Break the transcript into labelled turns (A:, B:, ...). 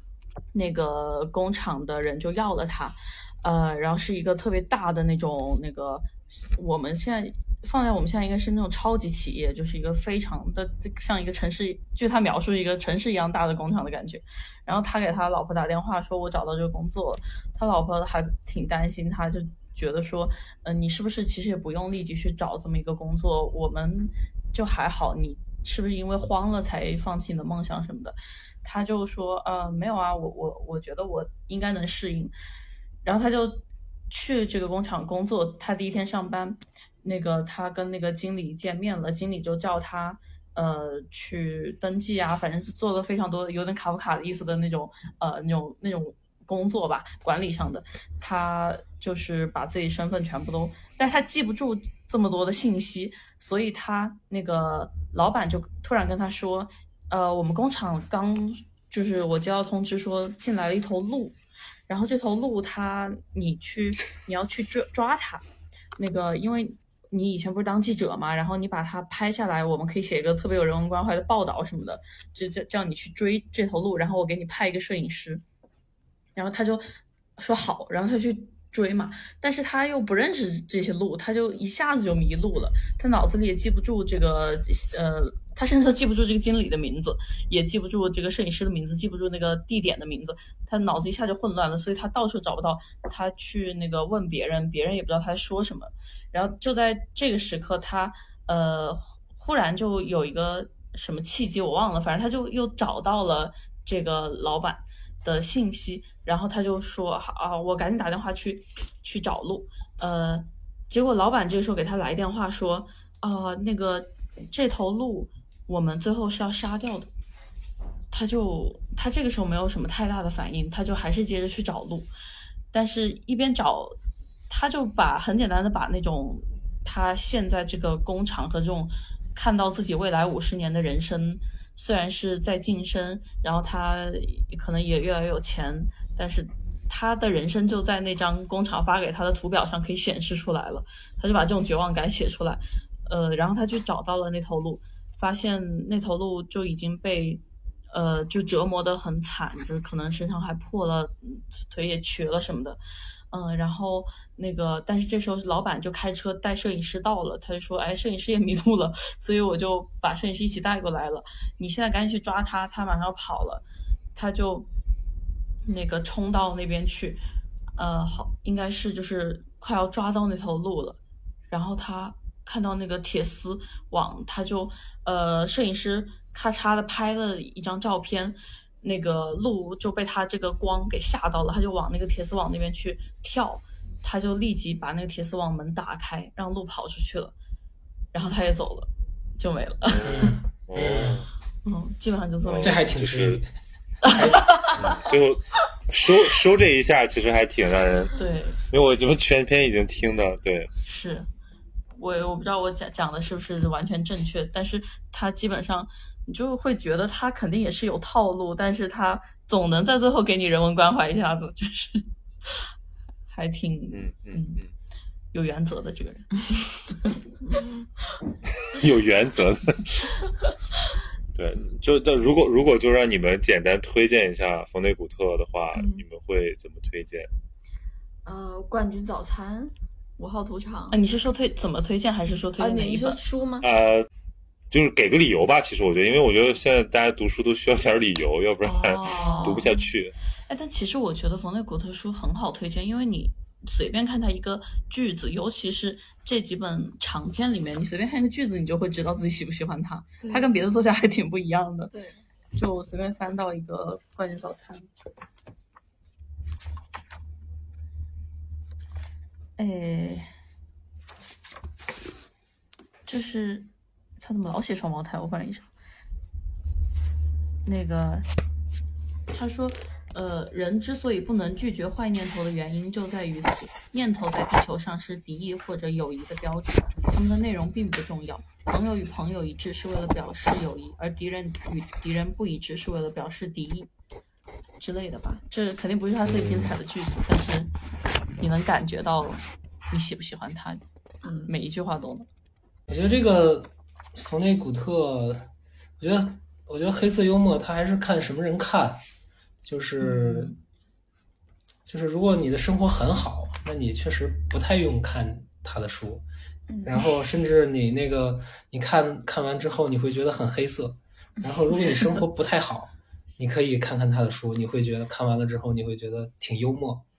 A: 那个工厂的人就要了他，呃，然后是一个特别大的那种那个，我们现在放在我们现在应该是那种超级企业，就是一个非常的像一个城市，据他描述一个城市一样大的工厂的感觉。然后他给他老婆打电话说：“我找到这个工作了。”他老婆还挺担心他，就觉得说：“嗯、你是不是其实也不用立即去找这么一个工作？我们就还好，你是不是因为慌了才放弃你的梦想什么的？”他就说：“呃，没有啊，我我我觉得我应该能适应。”然后他就去这个工厂工作。他第一天上班，那个他跟那个经理见面了，经理就叫他呃去登记啊，反正是做了非常多有点卡夫卡的意思的那种呃那种那种工作吧，管理上的。他就是把自己身份全部都，但是他记不住这么多的信息，所以他那个老板就突然跟他说，呃，我们工厂刚就是我接到通知说进来了一头鹿，然后这头鹿它你去你要去抓抓它，那个因为你以前不是当记者嘛，然后你把它拍下来，我们可以写一个特别有人文关怀的报道什么的，这这叫你去追这头鹿，然后我给你派一个摄影师，然后他就说好，然后他去追嘛，但是他又不认识这些路，他就一下子就迷路了，他脑子里也记不住这个呃，他甚至都记不住这个经理的名字，也记不住这个摄影师的名字，记不住那个地点的名字，他脑子一下就混乱了，所以他到处找不到，他去那个问别人，别人也不知道他在说什么，然后就在这个时刻，他呃忽然就有一个什么契机，我忘了，反正他就又找到了这个老板的信息，然后他就说啊，我赶紧打电话去去找路，呃，结果老板这个时候给他来电话说，啊、那个这头鹿我们最后是要杀掉的。他就他这个时候没有什么太大的反应，他就还是接着去找路，但是一边找，他就把很简单的把那种他现在这个工厂和这种看到自己未来五十年的人生，虽然是在晋升，然后他可能也越来越有钱，但是他的人生就在那张工厂发给他的图表上可以显示出来了，他就把这种绝望感写出来，呃，然后他去找到了那头鹿，发现那头鹿就已经被呃，就折磨得很惨，就是可能身上还破了，嗯腿也瘸了什么的，嗯，然后那个，但是这时候老板就开车带摄影师到了，他就说，哎，摄影师也迷路了，所以我就把摄影师一起带过来了，你现在赶紧去抓他，他马上要跑了，他就那个冲到那边去，呃，好，应该是就是快要抓到那头鹿了，然后他看到那个铁丝网，他就呃，摄影师咔嚓的拍了一张照片，那个鹿就被他这个光给吓到了，他就往那个铁丝网那边去跳，他就立即把那个铁丝网门打开，让鹿跑出去了，然后他也走了，就没了。
B: 哦，
A: 嗯，基本上就这么
B: 哦
A: 一
C: 这
A: 个。
C: 还挺治愈。
B: 最后收收这一下，其实还挺让人，
A: 对，
B: 因为我这不全篇已经听的，对，
A: 是我我不知道我讲讲的是不是完全正确，但是他基本上你就会觉得他肯定也是有套路，但是他啊总能在最后给你人文关怀一下子，就是还挺
B: 嗯嗯嗯，
A: 有原则的这个人。
B: 嗯 有原则的。对，就但如果如果就让你们简单推荐一下冯内古特的话，
D: 嗯
B: 你们会怎么推荐？
D: 呃，冠军早餐，五号赌场
A: 啊，。你是说推怎么推荐，还是说推
D: 啊，
A: 荐哪
D: 你
A: 一
D: 说
A: 本？
D: 书吗？
B: 呃，就是给个理由吧。其实我觉得，因为我觉得现在大家读书都需要点儿理由，要不然
A: 哦
B: 读不下去。
A: 哎，但其实我觉得冯内古特书很好推荐，因为你随便看它一个句子，尤其是这几本长篇里面，你随便看一个句子，你就会知道自己喜不喜欢它。它跟别的作家还挺不一样的。
D: 对，
A: 就我随便翻到一个《关于早餐》。哎，就是他怎么老写双胞胎？我换了一下。那个，他说，呃，人之所以不能拒绝坏念头的原因就在于此，念头在地球上是敌意或者友谊的标志，他们的内容并不重要。朋友与朋友一致是为了表示友谊，而敌人与敌人不一致是为了表示敌意之类的吧。这肯定不是他最精彩的句子，但是你能感觉到你喜不喜欢他，嗯，每一句话都能。
C: 我觉得这个冯内古特，我觉得我觉得黑色幽默，他还是看什么人看，就是、就是，如果你的生活很好，那你确实不太用看他的书， 然后甚至你那个你看看完之后，你会觉得很黑色。然后，如果你生活不太好，你可以看看他的书，你会觉得看完了之后，你会觉得挺幽默，